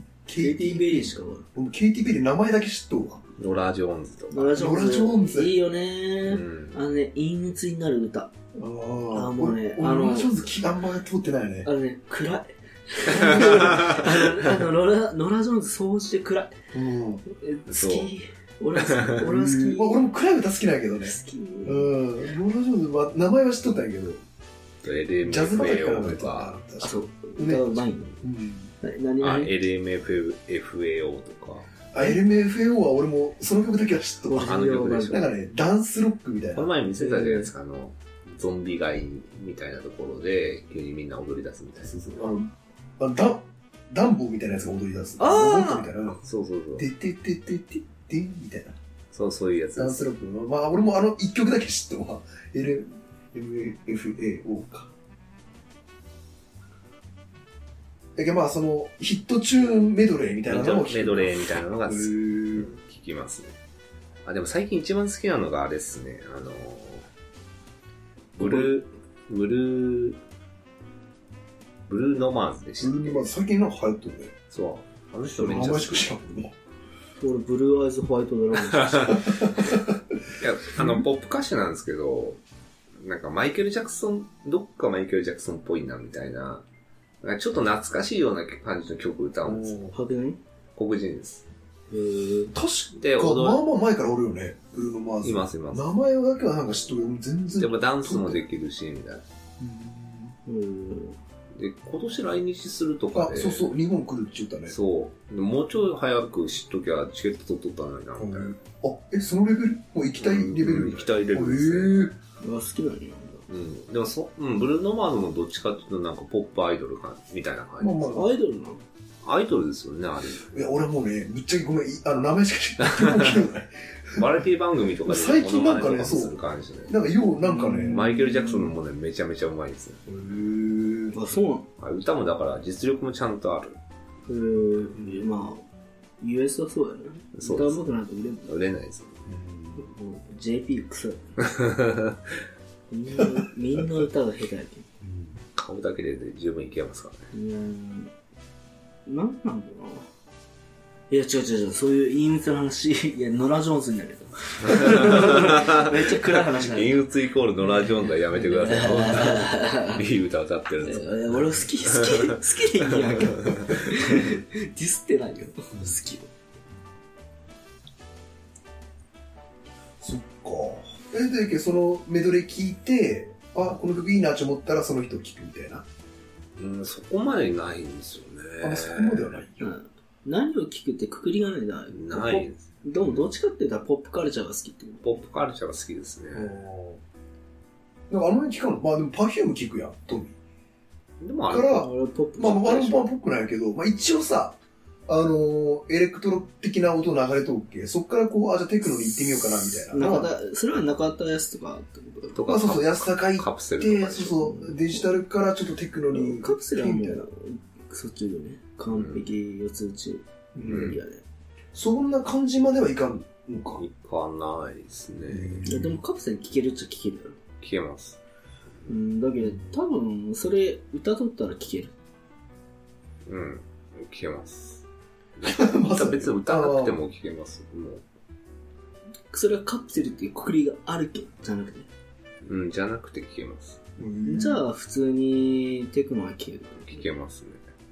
ケイティ・ベリーー。しかわか俺もケイティ・ベリー名前だけ知っとうわ。ノラ・ジョーンズとらか。ない。ノラジョーンズいいよねうー。んあ。のね、陰鬱になる歌。ああーもうね俺あの俺ちょっと気あんまり通ってないよねあ。のね、暗 い。あの、あのロラ、ノラ・ジョーンズ、総じて暗い。うん。えそう好き。俺 は好き。俺は好うんき。まあ、俺も暗い歌好きなんやけどね。好き。うん。ローラ・ジョーンズは、名前は知っとったんやけど、ジャズバトルから LMFAO とか、だあ、そう。ね歌うまいの。うん。な何あ々 LMFAO とか。あ、LMFAO は俺も、その曲だけは知っと50っあの曲でしょた。なんかね、ダンスロックみたいこな。の前見せたじゃないですか、あの、ゾンビ街みたいなところで、急にみんな踊り出すみたいな。そうそう。あの、あダン、ダンボみたいなやつが踊り出す。あーロボットみたいな。そうそうそう。ててててててみたいな。そう、そういうやつダでンスす。ロックの。まあ、俺もあの一曲だけ知ってるわ。LMFAO か。だけどまあ、その、ヒットチューンメドレーみたいなのもメドー。レーみたいなのがへ聞ーきますね。あ、でも最近一番好きなのがあれですね、あの、ブルー、ブルー、ブルーノマーズでしそたれっでけまあ最近なんか流行ってるね。そう。あの人名めっちゃ前好しきか。知らんもんね。俺、ブルーアイズ・ホワイト・ドラゴン。 いや、あの、ポップ歌手なんですけど、なんかマイケル・ジャクソン、どっかマイケル・ジャクソンっぽいな、みたいな。なんかちょっと懐かしいような感じの曲歌うんです。白人黒人です。へーで、確か、まあ踊まあ前からおるよね。ブルーノ・マーる。ズ。います、います。名前だけはなんか知っとるけど俺全然。でもダンスもできるし、みたいな。うんうん。で、今年来日するとかあ、で。そうそう、日本来るって言ったね。そう。でもうちょい早く知っときゃチケット取っとったのにな、みたいな。あ、え、そのレベルもう行きたいレベルうん行きたいレベルですねへ俺は好きなのよ。うん。でもそ、うん、ブルーノマーズもどっちかっていうとなんかポップアイドルか、みたいな感えじ。まあまあ、アイドルなのアイドルですよね、あれ。いや、俺はもうね、ぶっちゃけごめん、いあの、名前しか知 らない。バラエティ番組とかで最近なんかねモノマネともする感じでなんか、よう、なんかね。マイケル・ジャクソンのもね、めちゃめちゃうまいんですよ。へあ、そうなのあ歌もだから実力もちゃんとある。えー、まあ、US はそうだよね。そう歌でうすまくないと売れんの売れないですよ。もう JP クソや なみんな、みんな歌が下手やけ顔だけで、十分いけますから ね。ん。いやーなんなんだろうな。いや、違う違う違う、そういう陰鬱な話、いや、ノラ・ジョーンズにな るどめっちゃ暗い話になる。陰鬱イコールノラ・ジョーンズはやめてくだ さい。いい歌歌ってるんえですよ。ー 俺好き、好き、好きでいいやんけど。ディスってないよ。好きよ。そっか。え、で、けそのメドレー聞いて、あ、この曲いいなと思ったら、その人を聞くみたいな。うん、そこまでないんですよね。あ、そこまではないよ。うん何を聞くってくくりがないな。ないです。でもどっちかって言ったらポップカルチャーが好きってこポップカルチャーが好きですね。なんか、あの辺聞かんのまあ、でも、パフューム聞くやん、トミー。でもあかれ、らと。俺ポップまあ、ワンでしパょンっぽくないけど、まあ、一応さ、あのーエレクトロ的な音流れとっけ、そっからこう、あ、じゃあテクノに行ってみようかな、みたいな。中田、それは中田康とかってことだとまあ、か、そうそう、安さ買いっカプセルとて、かでしそょ。うそう、デジタルからちょっとテクノに。カプセルはもみたいなう、そっちよね。完璧四つ打ち。うんいやね。そんな感じまではいかんのか。 いかないですね。いやでもカプセル聴けるっちゃ聴けるやろ。消えます。うん、だけど多分、それ歌取ったら聴ける。うん、聞けます。まさに別に歌わなくても聞けます。もう。それはカプセルっていうくくりがあるけど、じゃなくて。うん、じゃなくて聞けます。うんじゃあ、普通にテクノは聴ける。聞けますね。